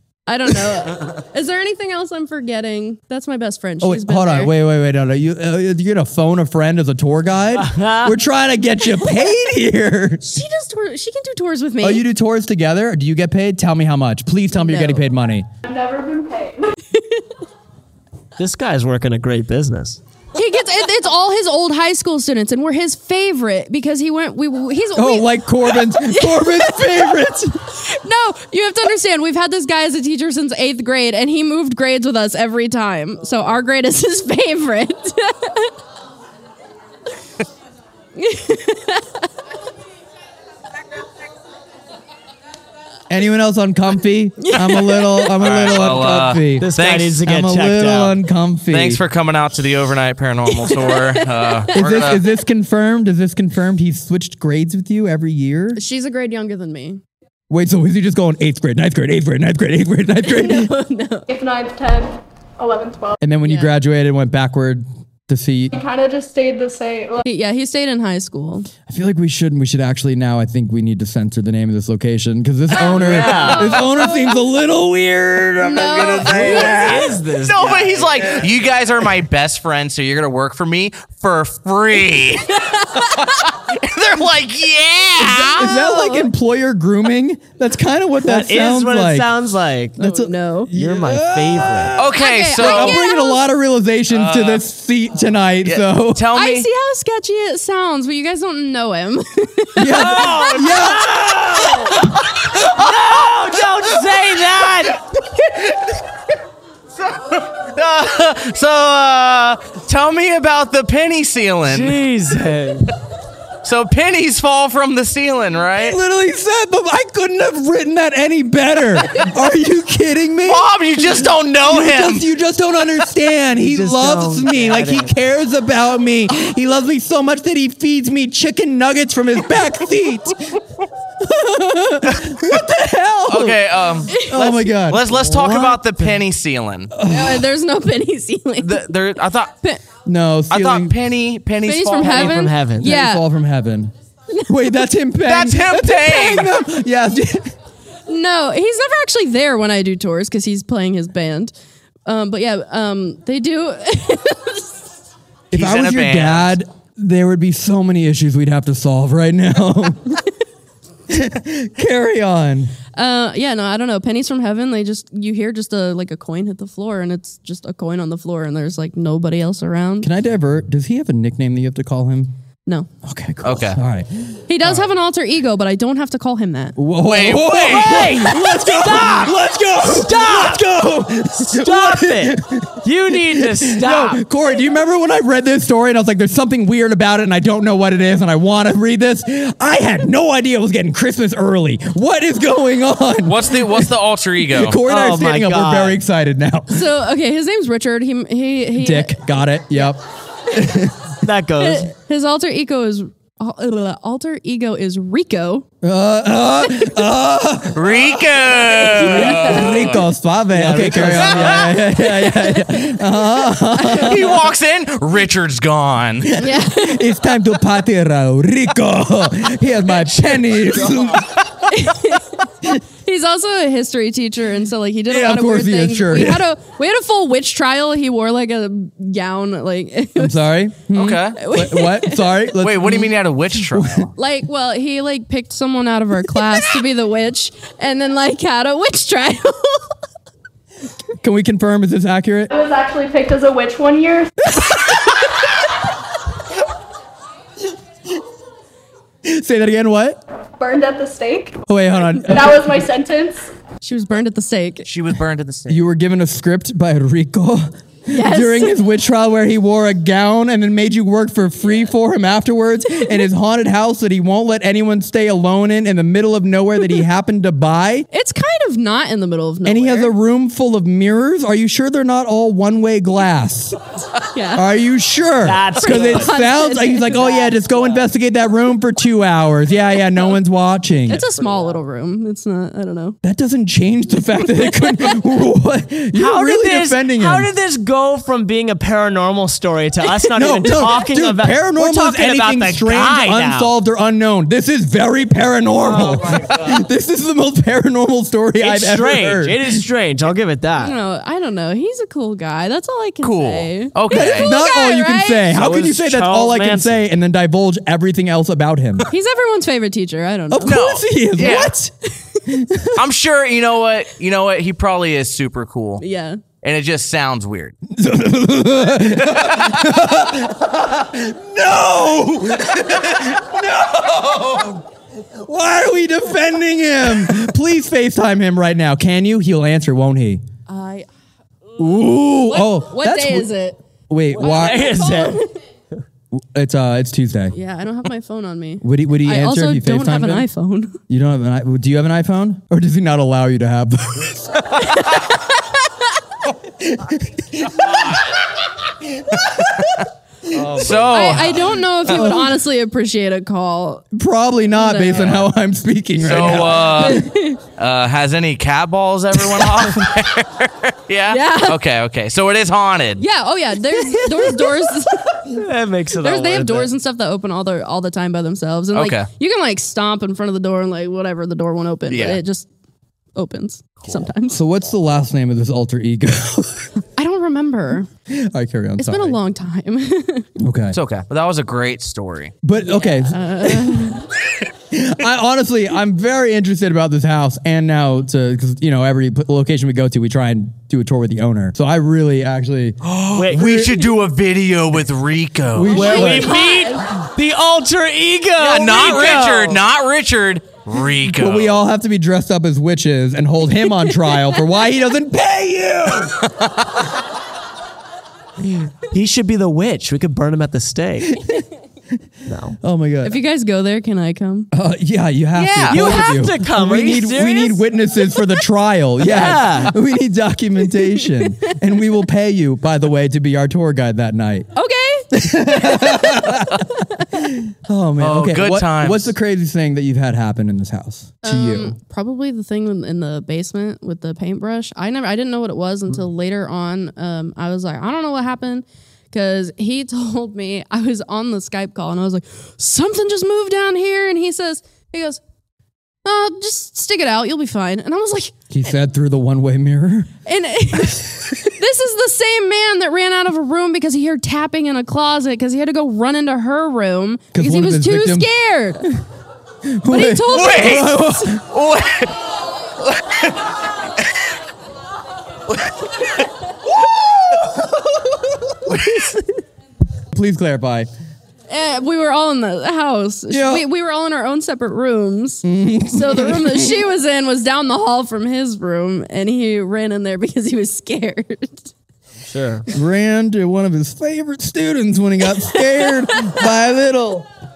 I don't know. Is there anything else I'm forgetting? That's my best friend. Oh, She's wait, been hold there. on. Wait, wait, wait. No, no. You, uh, you're going to phone a friend as a tour guide? We're trying to get you paid here. She does tour. She can do tours with me. Oh, you do tours together? Do you get paid? Tell me how much. Please tell me you're No. getting paid money. I've never been paid. This guy's working a great business. He gets it, it's all his old high school students, and we're his favorite because he went. We he's Oh, we- like Corbin's Corbin's favorite. no. You have to understand. We've had this guy as a teacher since eighth grade, and he moved grades with us every time. So our grade is his favorite. Anyone else uncomfy? I'm a little. I'm a right, little well, uh, uncomfy. This guy Thanks. needs to get I'm a checked little out. uncomfy. Thanks for coming out to the overnight paranormal tour. Uh, Is we're this, gonna- is this confirmed? Is this confirmed? He switched grades with you every year. She's a grade younger than me. Wait, so is he just going eighth grade, ninth grade, eighth grade, ninth grade, eighth grade, ninth grade? Eighth, ninth, 10, 11, 12. And then when you Yeah. graduated, went backward to see. Kind of just stayed the same. Like, He- yeah, he stayed in high school. I feel like we shouldn't. We should actually now. I think we need to censor the name of this location because Oh, this owner, this owner seems a little weird. I'm not gonna say that. is this? no, but he's like, you guys are my best friends, so you're gonna work for me for free. They're like, yeah. Is that like employer grooming? That's kind of what that, That sounds is what like. it sounds like. That's oh, a- no. You're my favorite. Okay, Okay, so I I'm get- bringing a lot of realizations Uh, to this seat tonight. so tell me. I see how sketchy it sounds, but you guys don't know him. yeah, yeah. Don't say that! So uh, tell me about the penny ceiling. Jesus. So pennies fall from the ceiling, right? I literally said them. I couldn't have written that any better. Are you kidding me? Bob, you just don't know You him. just, you just don't understand. He just loves don't me. get Like, he it. cares about me. He loves me so much that he feeds me chicken nuggets from his back seat. what the hell? Okay, um, oh, my God. let's let's talk What about the penny ceiling. Uh, There's no penny ceiling. The- there, I thought no, I ceiling- thought penny pennies, Pennies fall from heaven. from heaven. Pennies Yeah. fall from heaven. Wait, that's him paying. That's him paying. them. Yeah. No, he's never actually there when I do tours because he's playing his band. Um, but yeah, um, they do. If He's I in was a your band. dad, there would be so many issues we'd have to solve right now. Carry on. uh, yeah, no, I don't know. Pennies from heaven. They just you hear just a like a coin hit the floor, and it's just a coin on the floor, and there's like nobody else around. Can I divert? Does he have a nickname that you have to call him? no, Okay, cool. Okay. All right. he does Uh, have an alter ego, but I don't have to call him that. Whoa, Wait, whoa, wait. whoa. Let's go. Let's go. Stop. Let's go. Stop it. You need to stop. Yo, Corey, do you remember when I read this story and I was like, there's something weird about it and I don't know what it is and I want to read this? I had no idea it was getting Christmas early. What is going on? What's the what's the alter ego? Corey and I Oh are standing my up. God. We're very excited now. So okay, his name's Richard. He he he. Dick, got it. Yep. That goes. His alter ego is uh, alter ego is Rico. Rico. Rico suave. okay, Rico carry on. Yeah, yeah, yeah, yeah, yeah. he walks in. Richard's gone. Yeah. It's time to party, Rico. Here's my pennies. He's also a history teacher, and so like he did a Yeah, of lot of weird course he is, things. sure, we yeah. had a we had a full witch trial. He wore like a gown, like I'm sorry. Hmm? Okay. What? what? Sorry. Let's- Wait, what do you mean you had a witch trial? like well he like picked someone out of our class to be the witch, and then like had a witch trial. Can we confirm? Is this accurate? I was actually picked as a witch one year. Say that again. What? Burned at the stake. Oh, wait, hold on. That was my sentence. she was burned at the stake. she was burned at the stake. You were given a script by Rico Yes. during his witch trial where he wore a gown and then made you work for free for him afterwards in his haunted house that he won't let anyone stay alone in in the middle of nowhere that he happened to buy. it's kind of not in the middle of nowhere. And he has a room full of mirrors. Are you sure they're not all one way glass? yeah. Are you sure? That's because it good. sounds like he's like, oh yeah, just go investigate that room for two hours. Yeah, yeah, no one's watching. It's a small little room. It's not. I don't know. that doesn't change the fact that it couldn't. what? You're How really did this? defending him. How did this go from being a paranormal story to us not no, even no, talking dude, about paranormal we're talking is anything about the strange, guy now. Oh unsolved, or unknown. This is very paranormal. this is the most paranormal story I've it's ever strange. heard. It is strange. I'll give it that. I don't know. I don't know. He's a cool guy. That's all I can Cool. say. Okay. Not all you can right? say. How So can you is say that's Charles all I can Manson. say and then divulge everything else about him? He's everyone's favorite teacher. I don't know. Of course he is. Yeah. What? I'm sure you know what you know what he probably is super cool, Yeah. and it just sounds weird. No! Oh! no! Why are we defending him? Please FaceTime him right now. Can you? He'll answer, won't he? I. Ooh. oh, What that's day w- is it? Wait, why? Is it? It's uh, it's Tuesday. Yeah, I don't have my phone on me. Would he would he I answer also if you don't FaceTime have an him? iPhone. You don't have an iPhone. Do you have an iPhone, or does he not allow you to have those? So Oh. I, I don't know if he would honestly appreciate a call. Probably not, No. based on how I'm speaking right so now. uh, uh, has any cat balls ever went off? yeah? Yeah. Okay. Okay. So it is haunted. Yeah. Oh yeah. There's there's doors. that makes it. There's, all they have worth doors it. and stuff that open all the all the time by themselves, and like Okay. you can like stomp in front of the door and like whatever the door won't open, Yeah. but it just opens sometimes. So what's the last name of this alter ego? I don't remember. I carry on. It's been a long time. Okay. It's okay. But that was a great story. But okay. I honestly, I'm very interested about this house, and now to 'cause, you know every p- location we go to, we try and do a tour with the owner. So I really actually Wait, We should do a video with Rico. we should- we meet the alter ego. yeah, Uh, not Oh, Rico. Richard. Not Richard. Rico. but we all have to be dressed up as witches and hold him on trial for why he doesn't pay you. He should be the witch. We could burn him at the stake. no. Oh my god! if you guys go there, can I come? Uh-huh. Uh, yeah, you have Yeah, to. you both of have to come. We Are you need we serious? need witnesses for the trial. Yes. we need documentation, and we will pay you. By the way, to be our tour guide that night. Okay. Oh man! Oh, okay, good what- times. What's the craziest thing that you've had happen in this house to you? Probably the thing in- in the basement with the paintbrush. I never, I didn't know what it was Mm. until later on. Um, I was like, I don't know what happened because he told me I was on the Skype call and I was like, something just moved down here. And he says, he goes, uh, just stick it out. You'll be fine. And I was like, He said through the one-way mirror. And this is the same man that ran out of a room because he heard tapping in a closet because he had to go run into her room because he one of his was too victims- scared. But he Wait. told me Please clarify. uh, we were all in the house. Yeah. Mm-hmm. We, we were all in our own separate rooms. so the room that she was in was down the hall from his room, and he ran in there because he was scared. Sure. Ran to one of his favorite students when he got scared by a little.